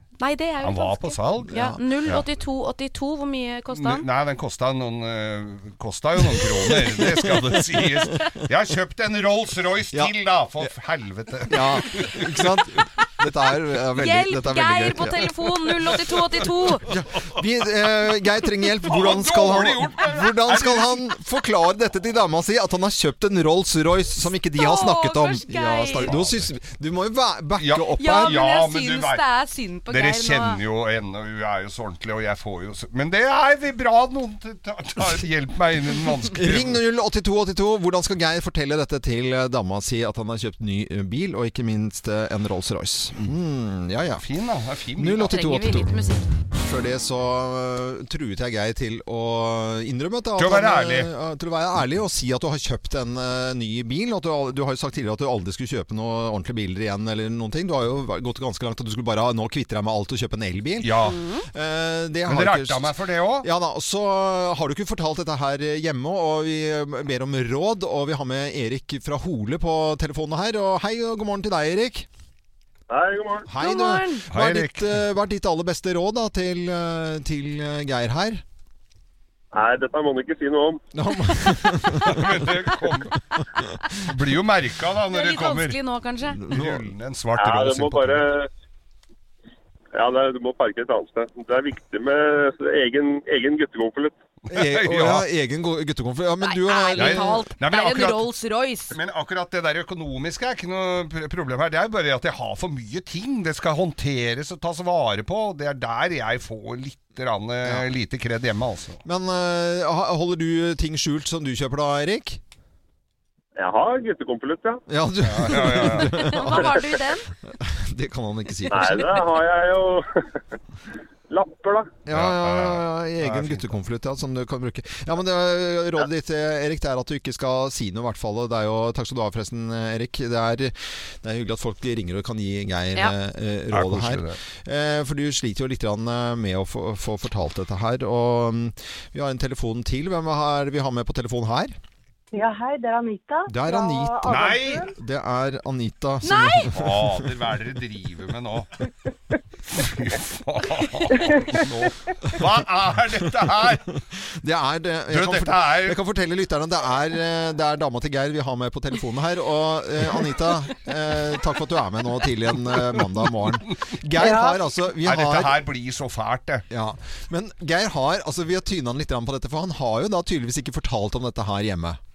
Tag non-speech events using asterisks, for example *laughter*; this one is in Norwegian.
Nei, det er jo Han var på ganske- salg. Ja, 08282, hvor mye kosta han? Nei, den kosta noen eh, Kosta jo noen kroner, det skal det sies. Jeg har kjøpt en Rolls-Royce Ja. til, da! For helvete. Ja, ikke sant? Dette er eh, veldig, Hjelp dette er veldig Geir gøy. på telefon *laughs* 08282! Vi, eh, Geir trenger hjelp. Hvordan skal, dårlig han, gjort, det der. hvordan skal han forklare dette til dama si, at han har kjøpt en Rolls-Royce som ikke de har snakket om? Stakkars Geir. Ja, stakkars- du, syns, du må jo væ- backe Ja. opp Ja, her. men Ja, jeg men du syns vet- det er synd på Dere Geir nå. kjenner jo henne, og hun er jo så ordentlig, og jeg får jo så Men det er vel bra at noen t- ta- ta- hjelper meg inn i den vanskelige Ring 08282. Hvordan skal Geir fortelle dette til eh, dama si, at han har kjøpt ny eh, bil, og ikke minst eh, en Rolls-Royce? Mm, ja, ja. Fin, da. Det er fin. bil, da. 08282. Trenger vi litt musikk? før det så øh, truet jeg Geir til å innrømme at, Til å være han, øh, ærlig. ja, til å være ærlig og si at du har kjøpt en øh, ny bil. og At du, al- du har jo sagt tidligere at du aldri skulle kjøpe noen ordentlige biler igjen. eller noen ting. Du har jo gått ganske langt at du skulle bare ha- nå kvitte deg med alt og kjøpe en elbil. Ja. Eh, det har Men dere ikke- erta meg for det òg? ja da, og Så har du ikke fortalt dette her hjemme, og vi øh, ber om råd. Og vi har med Erik fra Hole på telefonen her. Og hei og god morgen til deg, Erik. Hei, god morgen. Hei, God du. morgen. Hva Hei, er, Erik. ditt, eh, hva er ditt aller beste råd da, til, eh, til eh, Geir *laughs* her? Nei, dette må du ikke si noe om. Nå må- Blir jo merka da Det når er det litt kommer. vanskelig nå, kanskje. Rullende en svart Ja, roll du må bare Ja, det, er- du må parke et annet sted. Det er viktig med egen, egen guttekonvolutt. E å, ja, egen go- guttekonflikt. Ja, men du har Nei, Ærlig talt, nei, men det er en akkurat- Rolls-Royce. Men akkurat det der økonomiske er ikke noe pr- problem her. Det er bare at jeg har for mye ting. Det skal håndteres og tas vare på. og Det er der jeg får litt grann, eh, lite kred hjemme, altså. Men eh, ha- holder du ting skjult som du kjøper da, Erik? Jeg har guttekonvolutt, ja. Ja, du, Ja, ja, ja. Hva har du i den? *laughs* Det kan han ikke si. Nei, kanskje. det har jeg jo *laughs* Lapper, da. Ja, ja, ja, ja, Det er egen fint. guttekonvolutt ja, som du kan bruke. Ja, men det, er- Rådet ditt eh, Erik, det er at du ikke skal si noe, i hvert fall. og Det er jo, takk skal du ha, forresten, eh, Erik. Det er, det er hyggelig at folk ringer og kan gi Geir Ja. eh, Det er rådet koselig, her. Eh, for du sliter jo litt grann, eh, med å få, få fortalt dette her. Og mm, vi har en telefon til. Hvem er det vi har med på telefon her? Ja, hei, det er Anita. Det er Anita. Nei! Det er Anita. som- Nei! Fader, hva er det dere driver med nå? Fy faen. Nå. Hva er dette her? *laughs* Det er det. Du, Jeg, kan, dette fort- er- jeg kan fortelle lytterne det er, eh, det er dama til Geir vi har med på telefonen her. Og eh, Anita, eh, takk for at du er med nå tidlig en eh, mandag morgen. Geir har altså Vi Nei, dette har her blir så fælt, det. ja, men Geir har altså vi har tyna han litt grann på dette, for han har jo da tydeligvis ikke fortalt om dette her hjemme.